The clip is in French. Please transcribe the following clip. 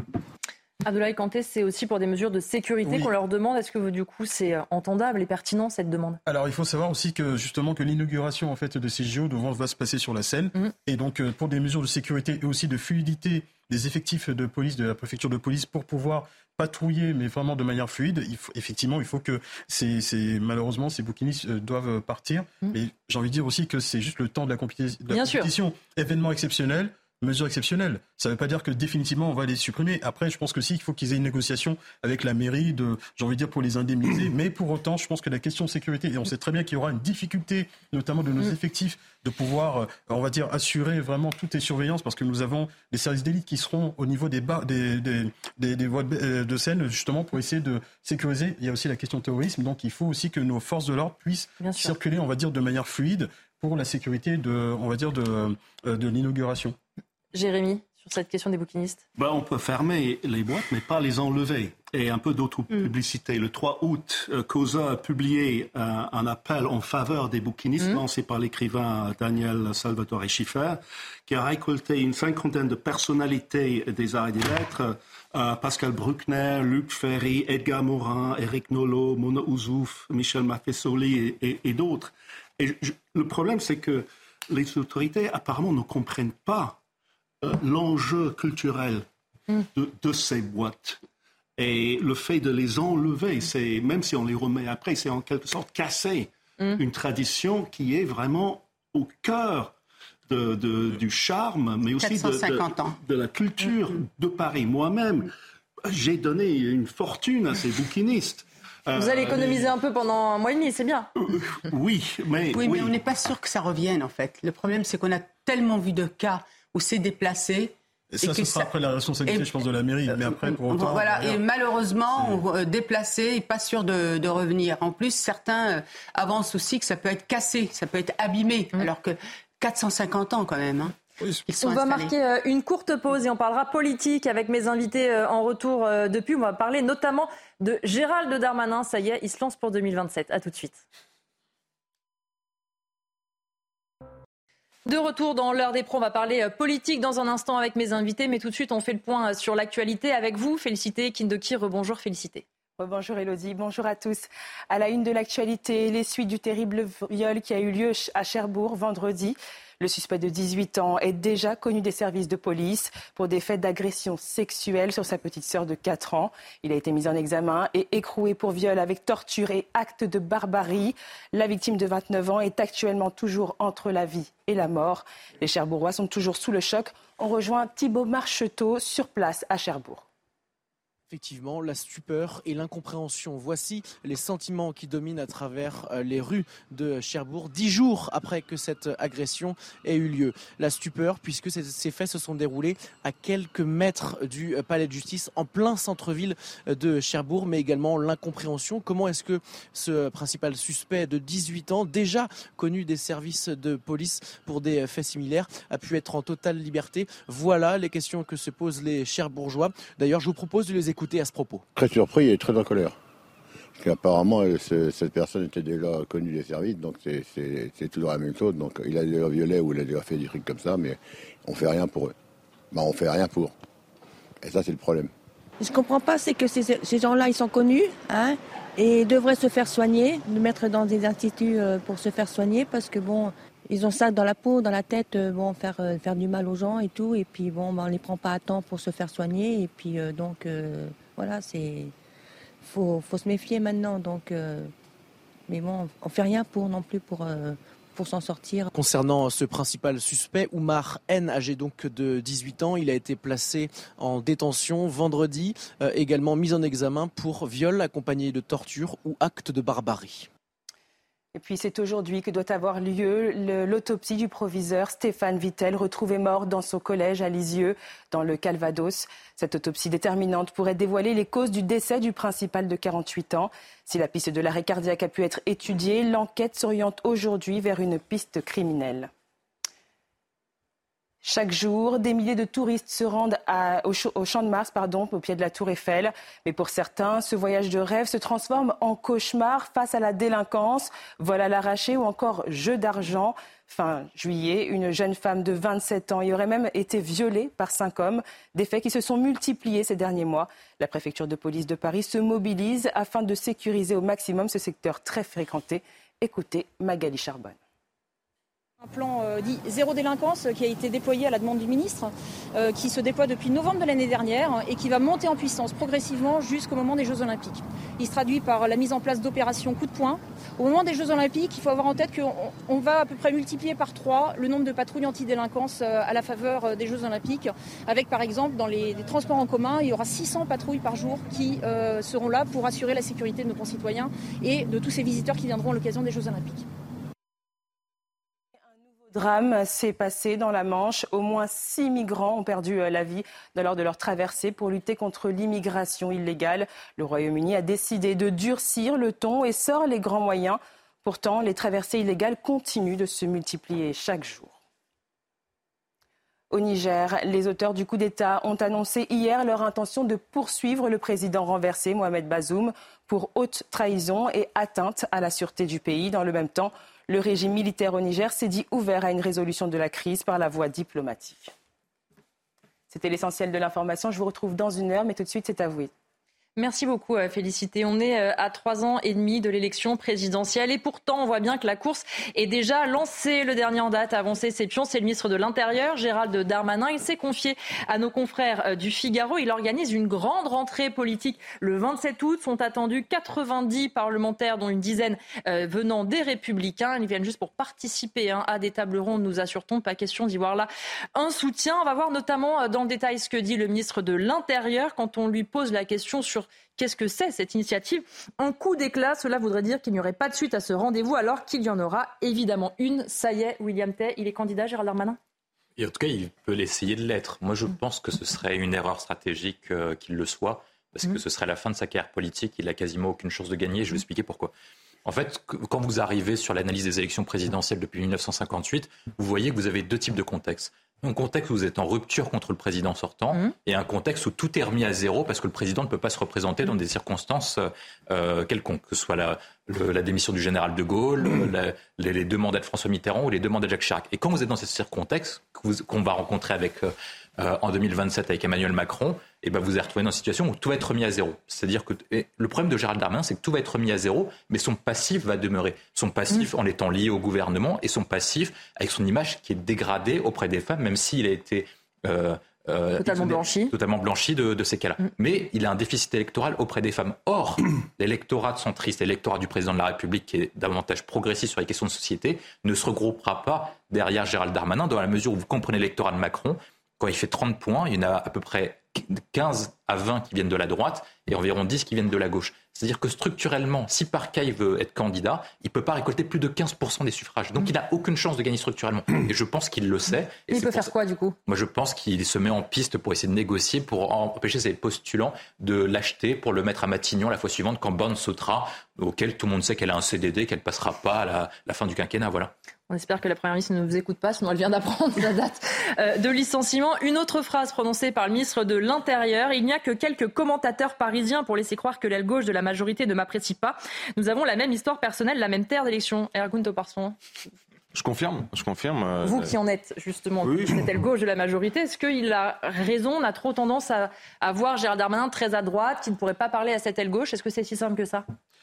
Abdoulaye Kanté, c'est aussi pour des mesures de sécurité qu'on leur demande. Est-ce que du coup c'est euh, entendable et pertinent cette demande? Alors il faut savoir aussi que justement que l'inauguration en fait de ces JO va se passer sur la Seine mmh. et donc euh, pour des mesures de sécurité et aussi de fluidité des effectifs de police de la préfecture de police pour pouvoir patrouiller, mais vraiment de manière fluide. Il faut, effectivement, il faut que ces, malheureusement ces bouquinistes euh, doivent partir. Mmh. Mais j'ai envie de dire aussi que c'est juste le temps de la, compétition. De la compétition. Événement exceptionnel mesure exceptionnelle. Ça ne veut pas dire que définitivement on va les supprimer. Après, je pense que si, il faut qu'ils aient une négociation avec la mairie, de, j'ai envie de dire, pour les indemniser. Mais pour autant, je pense que la question de sécurité, et on sait très bien qu'il y aura une difficulté, notamment de nos mm. effectifs, de pouvoir, euh, on va dire, assurer vraiment toutes les surveillances, parce que nous avons des services d'élite qui seront au niveau des, bas, des, des, des, voies euh, de, scène, justement, pour essayer de sécuriser. Il y a aussi la question de terrorisme, donc il faut aussi que nos forces de l'ordre puissent circuler, on va dire, de manière fluide pour la sécurité de, on va dire, de, euh, de l'inauguration. Jérémy, sur cette question des bouquinistes ben, On peut fermer les boîtes, mais pas les enlever. Et un peu d'autres mm. publicités. Le 3 août, euh, COSA a publié euh, un appel en faveur des bouquinistes, mm. lancé par l'écrivain Daniel Salvatore Schiffer, qui a récolté une cinquantaine de personnalités des arts et des lettres. Euh, Pascal Bruckner, Luc Ferry, Edgar Morin, Eric Nolot, Mona Ouzouf, Michel Maffesoli et, d'autres. Et le problème, c'est que les autorités apparemment ne comprennent pas euh, l'enjeu culturel mm. de, ces boîtes. Et le fait de les enlever, c'est même si on les remet après, c'est en quelque sorte casser mm. une tradition qui est vraiment au cœur de, du charme, mais aussi de, de, la culture mm. de Paris. Moi-même, j'ai donné une fortune à ces bouquinistes. Vous allez euh, économiser un peu pendant un mois et demi, c'est bien. Euh, oui, mais, oui, mais on n'est pas sûr que ça revienne en fait. Le problème, c'est qu'on a tellement vu de cas où c'est déplacé. Et ça, ce sera après la responsabilité, je pense, de la mairie. Mais après, pour autant. Voilà, et malheureusement, euh, déplacé et pas sûr de, revenir. En plus, certains avancent aussi que ça peut être cassé, ça peut être abîmé, mmh. alors que 450 ans quand même. Hein. on va marquer une courte pause et on parlera politique avec mes invités en retour depuis. On va parler notamment de Gérald Darmanin. Ça y est, il se lance pour 2027. À tout de suite. De retour dans l'heure des pros, on va parler euh, politique dans un instant avec mes invités, mais tout de suite on fait le point euh, sur l'actualité avec vous. Félicité, Kindoki, rebonjour, félicité. Bonjour Elodie, bonjour à tous. À la une de l'actualité, les suites du terrible viol qui a eu lieu à Cherbourg vendredi. Le suspect de 18 ans est déjà connu des services de police pour des faits d'agression sexuelle sur sa petite sœur de 4 ans. Il a été mis en examen et écroué pour viol avec torture et acte de barbarie. La victime de 29 ans est actuellement toujours entre la vie et la mort. Les Cherbourgeois sont toujours sous le choc. On rejoint Thibault Marcheteau sur place à Cherbourg. Effectivement, la stupeur et l'incompréhension. Voici les sentiments qui dominent à travers euh, les rues de Cherbourg, dix jours après que cette agression ait eu lieu. La stupeur, puisque ces faits se sont déroulés à quelques mètres du euh, palais de justice, en plein centre-ville euh, de Cherbourg, mais également l'incompréhension. Comment est-ce que ce principal suspect de 18 ans, déjà connu des services de police pour des faits similaires, a pu être en totale liberté? Voilà les questions que se posent les Cherbourgeois. D'ailleurs, je vous propose de les écouter à ce propos. Très surpris et très en colère. Parce qu'apparemment, cette personne était déjà connue des services, donc c'est toujours la même chose. Donc il a déjà violé ou il a déjà fait des trucs comme ça, mais on fait rien pour eux. Ben, on fait rien pour. Et ça, c'est le problème. Je comprends pas, c'est que ces, ces gens-là, ils sont connus, hein, et devraient se faire soigner, nous mettre dans des instituts euh, pour se faire soigner, parce que bon, ils ont ça dans la peau, dans la tête, euh, bon, faire, euh, faire du mal aux gens et tout. Et puis, bon, ben, on les prend pas à temps pour se faire soigner. Et puis, euh, donc, voilà, c'est. Faut, faut se méfier maintenant. Donc, mais bon, on fait rien pour non plus pour. pour s'en sortir. Concernant ce principal suspect, Oumar N, âgé donc de 18 ans, il a été placé en détention vendredi, également mis en examen pour viol accompagné de torture ou acte de barbarie. Et puis c'est aujourd'hui que doit avoir lieu l'autopsie du proviseur Stéphane Vittel, retrouvé mort dans son collège à Lisieux, dans le Calvados. Cette autopsie déterminante pourrait dévoiler les causes du décès du principal de 48 ans. Si la piste de l'arrêt cardiaque a pu être étudiée, l'enquête s'oriente aujourd'hui vers une piste criminelle. Chaque jour, des milliers de touristes se rendent au, Champ de Mars, pardon, au pied de la Tour Eiffel. Mais pour certains, ce voyage de rêve se transforme en cauchemar face à la délinquance, vol à l'arraché ou encore jeu d'argent. Fin juillet, une jeune femme de 27 ans y aurait même été violée par cinq hommes, des faits qui se sont multipliés ces derniers mois. La préfecture de police de Paris se mobilise afin de sécuriser au maximum ce secteur très fréquenté. Écoutez Magali Charbonne. Un plan euh, dit zéro délinquance qui a été déployé à la demande du ministre, euh, qui se déploie depuis novembre de l'année dernière et qui va monter en puissance progressivement jusqu'au moment des Jeux Olympiques. Il se traduit par la mise en place d'opérations coup de poing. Au moment des Jeux Olympiques, il faut avoir en tête qu'on va à peu près multiplier par trois le nombre de patrouilles anti-délinquance euh, à la faveur des Jeux Olympiques, avec par exemple dans les, transports en commun, il y aura 600 patrouilles par jour qui seront là pour assurer la sécurité de nos concitoyens et de tous ces visiteurs qui viendront à l'occasion des Jeux Olympiques drame s'est passé dans la Manche. Au moins six migrants ont perdu euh, la vie lors de leur traversée pour lutter contre l'immigration illégale. Le Royaume-Uni a décidé de durcir le ton et sort les grands moyens. Pourtant, les traversées illégales continuent de se multiplier chaque jour. Au Niger, les auteurs du coup d'État ont annoncé hier leur intention de poursuivre le président renversé Mohamed Bazoum pour haute trahison et atteinte à la sûreté du pays. Dans le même temps, le régime militaire au Niger s'est dit ouvert à une résolution de la crise par la voie diplomatique. C'était l'essentiel de l'information. Je vous retrouve dans une heure, mais tout de suite, c'est à vous. Merci beaucoup, euh, Félicité. On est euh, à trois ans et demi de l'élection présidentielle et pourtant, on voit bien que la course est déjà lancée. Le dernier en date a avancé ses c'est le ministre de l'Intérieur, Gérald Darmanin. Il s'est confié à nos confrères euh, du Figaro. Il organise une grande rentrée politique le 27 août. Sont attendus 90 parlementaires, dont une dizaine venant des Républicains. Ils viennent juste pour participer hein, à des tables rondes, nous assure-t-on. Pas question d'y voir là un soutien. On va voir notamment dans le détail ce que dit le ministre de l'Intérieur quand on lui pose la question sur Qu'est-ce que c'est cette initiative? Un coup d'éclat, cela voudrait dire qu'il n'y aurait pas de suite à ce rendez-vous alors qu'il y en aura évidemment une. Ça y est, William Tay, il est candidat, Gérald Darmanin? Et en tout cas, il peut l'essayer de l'être. Moi, je pense que ce serait une erreur stratégique euh, qu'il le soit, parce que mm. ce serait la fin de sa carrière politique. Il n'a quasiment aucune chance de gagner. Je vais expliquer pourquoi. En fait, quand vous arrivez sur l'analyse des élections présidentielles depuis 1958, vous voyez que vous avez deux types de contextes un contexte où vous êtes en rupture contre le président sortant mmh. et un contexte où tout est remis à zéro parce que le président ne peut pas se représenter dans des circonstances euh, quelconques, que ce soit la, la, démission du général de Gaulle, mmh. les, deux mandats de François Mitterrand ou les deux mandats de Jacques Chirac. Et quand vous êtes dans ces contextes qu'on va rencontrer avec, euh, euh, en 2027 avec Emmanuel Macron, et ben vous allez retrouver dans une situation où tout va être remis à zéro. C'est-à-dire que le problème de Gérald Darmanin, c'est que tout va être remis à zéro, mais son passif va demeurer. Son passif en étant lié au gouvernement et son passif avec son image qui est dégradée auprès des femmes, même s'il a été euh, euh, totalement blanchi. Totalement blanchi de, ces cas-là. Mm. Mais il a un déficit électoral auprès des femmes. Or, l'électorat centriste, l'électorat du président de la République, qui est davantage progressiste sur les questions de société, ne se regroupera pas derrière Gérald Darmanin, dans la mesure où vous comprenez l'électorat de Macron. Quand il fait 30 points, il y en a à peu près 15 à 20 qui viennent de la droite et environ 10 qui viennent de la gauche. C'est-à-dire que structurellement, si Parkay veut être candidat, il ne peut pas récolter plus de 15% des suffrages. Donc il n'a aucune chance de gagner structurellement. Et je pense qu'il le sait. Et il peut faire quoi du coup? Moi je pense qu'il se met en piste pour essayer de négocier, pour empêcher ses postulants de l'acheter, pour le mettre à Matignon la fois suivante quand Borne sautera, auquel tout le monde sait qu'elle a un CDD, qu'elle ne passera pas à la fin du quinquennat. Voilà. On espère que la Première ministre ne vous écoute pas, sinon elle vient d'apprendre la date euh, de licenciement. Une autre phrase prononcée par le ministre de l'Intérieur. Il n'y a que quelques commentateurs parisiens pour laisser croire que l'aile gauche de la majorité ne m'apprécie pas. Nous avons la même histoire personnelle, la même terre d'élection. Ergun Toparson. Je confirme, je confirme. Euh, vous qui en êtes justement oui, cette aile gauche de la majorité, est-ce qu'il a raison, on a trop tendance à, voir Gérald Darmanin très à droite, qui ne pourrait pas parler à cette aile gauche? Est-ce que c'est si simple que ça?